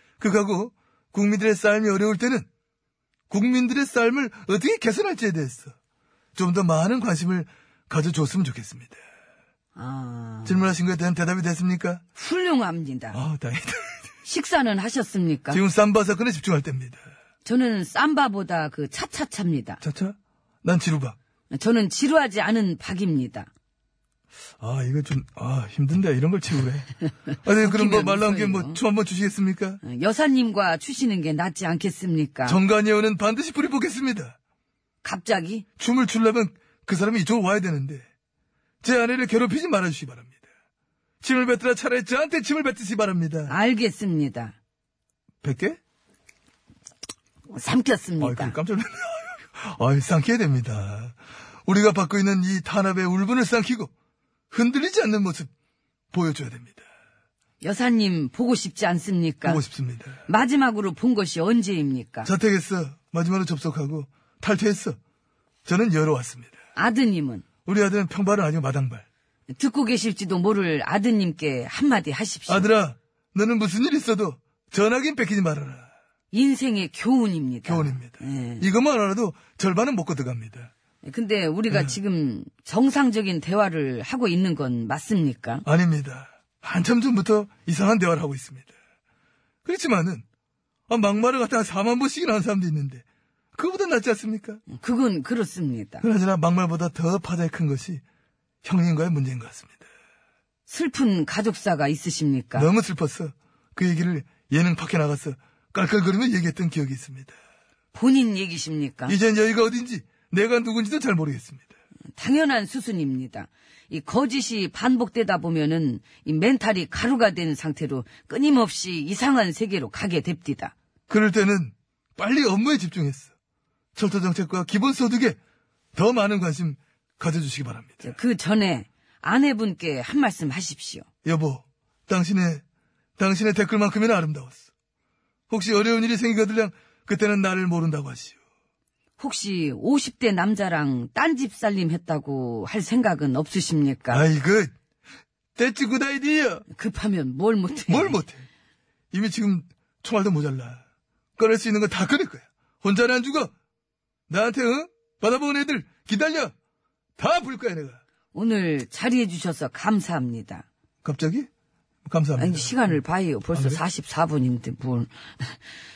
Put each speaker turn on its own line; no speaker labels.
그거하고 국민들의 삶이 어려울 때는 국민들의 삶을 어떻게 개선할지에 대해서 좀 더 많은 관심을 가져줬으면 좋겠습니다.
아,
질문하신 거에 대한 대답이 됐습니까?
훌륭합니다.
아, 다행이다.
식사는 하셨습니까?
지금 삼바 사건에 집중할 때입니다.
저는 쌈바보다 그 차차차입니다.
차차? 난 지루박.
저는 지루하지 않은 박입니다.
아, 이거 좀, 아, 힘든데. 이런 걸 치우래. 아니, 그럼 뭐
웃기면
말로 한
웃어요.
게뭐춤 한번 주시겠습니까?
여사님과 추시는 게 낫지 않겠습니까?
정관예우는 반드시 뿌리 보겠습니다.
갑자기
춤을 추려면 그 사람이 이쪽으로 와야 되는데 제 아내를 괴롭히지 말아주시기 바랍니다. 침을 뱉으라 차라리 저한테 침을 뱉으시기
아,
바랍니다.
알겠습니다.
100개? 아이,
삼켰습니다.
그 깜짝 놀랐네. 아이, 삼켜야 됩니다. 우리가 받고 있는 이 탄압의 울분을 삼키고 흔들리지 않는 모습 보여줘야 됩니다.
여사님 보고 싶지 않습니까?
보고 싶습니다.
마지막으로 본 것이 언제입니까?
자택했어. 마지막으로 접속하고 탈퇴했어. 저는 열어왔습니다.
아드님은
우리 아들은 평발은 아니고 마당발.
듣고 계실지도 모를 아드님께 한마디 하십시오.
아들아, 너는 무슨 일 있어도 전화긴 뺏기지 말아라.
인생의 교훈입니다.
교훈입니다.
예.
이것만 알아도 절반은 먹고 들어갑니다.
근데
예.
우리가 지금 정상적인 대화를 하고 있는 건 맞습니까?
아닙니다. 한참 전부터 이상한 대화를 하고 있습니다. 그렇지만은, 아, 막말을 갖다 한 4만 번씩이나 한 사람도 있는데, 그거보다 낫지 않습니까?
예. 그건 그렇습니다.
그나저나 막말보다 더 파장이 큰 것이 형님과의 문제인 것 같습니다.
슬픈 가족사가 있으십니까?
너무 슬펐어. 그 얘기를 예능 밖에 나가서 깔깔거리며 얘기했던 기억이 있습니다.
본인 얘기십니까?
이젠 여기가 어딘지, 내가 누군지도 잘 모르겠습니다.
당연한 수순입니다. 이 거짓이 반복되다 보면은 이 멘탈이 가루가 된 상태로 끊임없이 이상한 세계로 가게 됩니다.
그럴 때는 빨리 업무에 집중했어. 철도 정책과 기본 소득에 더 많은 관심 가져주시기 바랍니다.
저, 그 전에 아내분께 한 말씀 하십시오.
여보, 당신의 당신의 댓글만큼이나 아름다웠어. 혹시 어려운 일이 생기거들랑 그때는 나를 모른다고 하시오.
혹시 50대 남자랑 딴 집 살림 했다고 할 생각은 없으십니까?
아이고, 그, 떼치고 다이디요.
급하면 뭘 못해.
뭘 못해? 이미 지금 총알도 모자라. 꺼낼 수 있는 거 다 꺼낼 거야. 혼자는 안 죽어. 나한테 응? 받아본 애들 기다려. 다 불 거야 내가.
오늘 자리해 주셔서 감사합니다.
갑자기? 감사합니다. 네. 아,
아니, 시간을 봐요. 벌써 44분인데 뭘.